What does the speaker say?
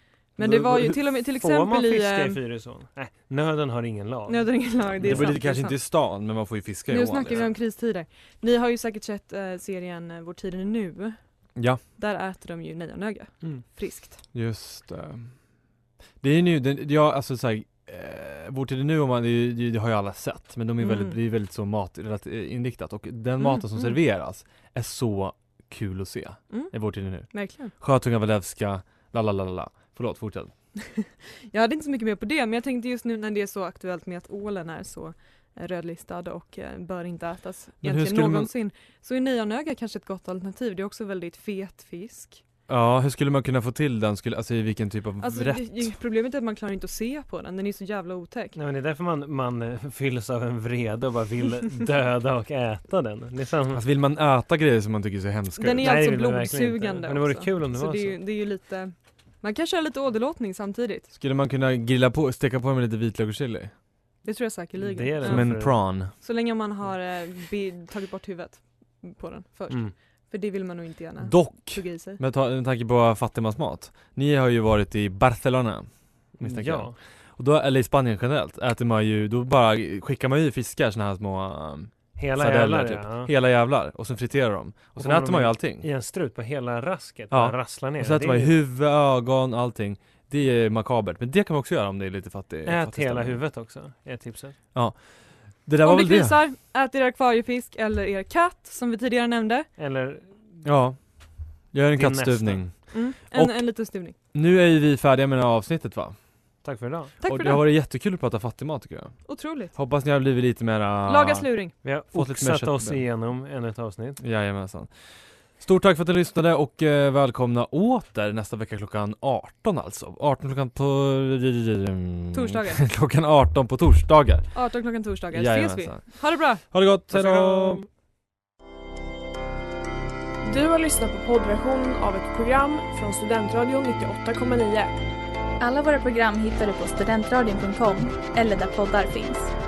Men det var ju till och med till exempel Får man i... fiska i eh, Fyrisån? Nej, nöden har ingen lag. Nöden är ingen lag, det är Det blir sant. det kanske inte är i sant. stan men man får ju fiska i liksom. Nu ån. snackar vi om kristider. Ni har ju säkert sett eh, serien eh, Vår tid är nu. Ja, Där äter de ju nejonöga, Mm. friskt. just det. Det är nu, den, ja alltså såhär, eh, Vår tid är nu, om man, det, är ju- det, det har ju alla sett, men de är väldigt, Mm. det är väldigt så matinriktat och den maten som mm. serveras är så kul att se Mm. i Vår tid är nu. Verkligen. Sjötunga Walewska, la la la la la. Förlåt, fortsätt. Jag hade inte så mycket mer på det men jag tänkte just nu när det är så aktuellt med att ålen är så eh, rödlistad och eh, bör inte ätas hur egentligen skulle man- någonsin. Så är nejonöga kanske ett gott alternativ. Det är också väldigt fet fisk. Ja, hur skulle man kunna få till den? Skulle, alltså i vilken typ av Alltså, rätt? det- det- Problemet är att man klarar inte att se på den, den är så jävla otäck. Nej, men det är därför man, man eh, fylls av en vrede och bara vill döda och äta den. Det är samma. Alltså vill man äta grejer som man tycker ser hemska Den ut? är Nej, det alltså vill man verkligen inte. blodsugande Men det vore också. kul om det så var det är, ju, så. det är ju lite, man kan köra lite åderlåtning samtidigt. Skulle man kunna grilla på, steka på med lite vitlök och chili? Det tror jag säkerligen. Det är det. Som Ja. en prawn? Så länge man har eh, be, tagit bort huvudet på den först. Mm. För det vill man nog inte gärna Dock! tugga i sig. Med, ta- med tanke på fattigmansmat, ni har ju varit i Barcelona misstänker jag. Ja. Och då, eller i Spanien generellt, äter man ju, då bara skickar man ju fiskar såna här små um, Hela sardeller jävlar, typ. ja. Hela jävlar, och sen friterar de. Och Och sen kommer äter de man ju in- allting. I en strut på hela rasket. Ja. Ja. Rasslar ner. Och så äter Det man ju är- huvud, ögon, allting. Det är makabert, men det kan man också göra om det är lite fattig Ät fattig hela stämning. huvudet också, är tipset. Det där var Om det väl det? krisar, ät er akvariefisk eller er katt som vi tidigare nämnde. Eller Ja. Gör en Din kattstuvning. Mm. En, Och- en liten stuvning. Nu är ju vi färdiga med det här avsnittet va? Tack för idag. Tack och för det har det. varit jättekul att prata fattigmat tycker jag. Otroligt. Hoppas ni har blivit lite Ah. mera... Laga sluring. Vi har Fått lite mer oxat oss köttben. igenom ännu ett avsnitt. Jajamensan. Stort tack för att ni lyssnade och eh, välkomna åter nästa vecka klockan 18 alltså. 18 klockan på... Torsdagar. klockan 18 på torsdagar. 18 klockan torsdagar. Ses vi. Jajamensan. Ha det bra. Ha det gott, Puss och hejdå! kram. Du har lyssnat på poddversionen av ett program från Studentradion 98,9. Alla våra program hittar du på studentradion.com eller där poddar finns.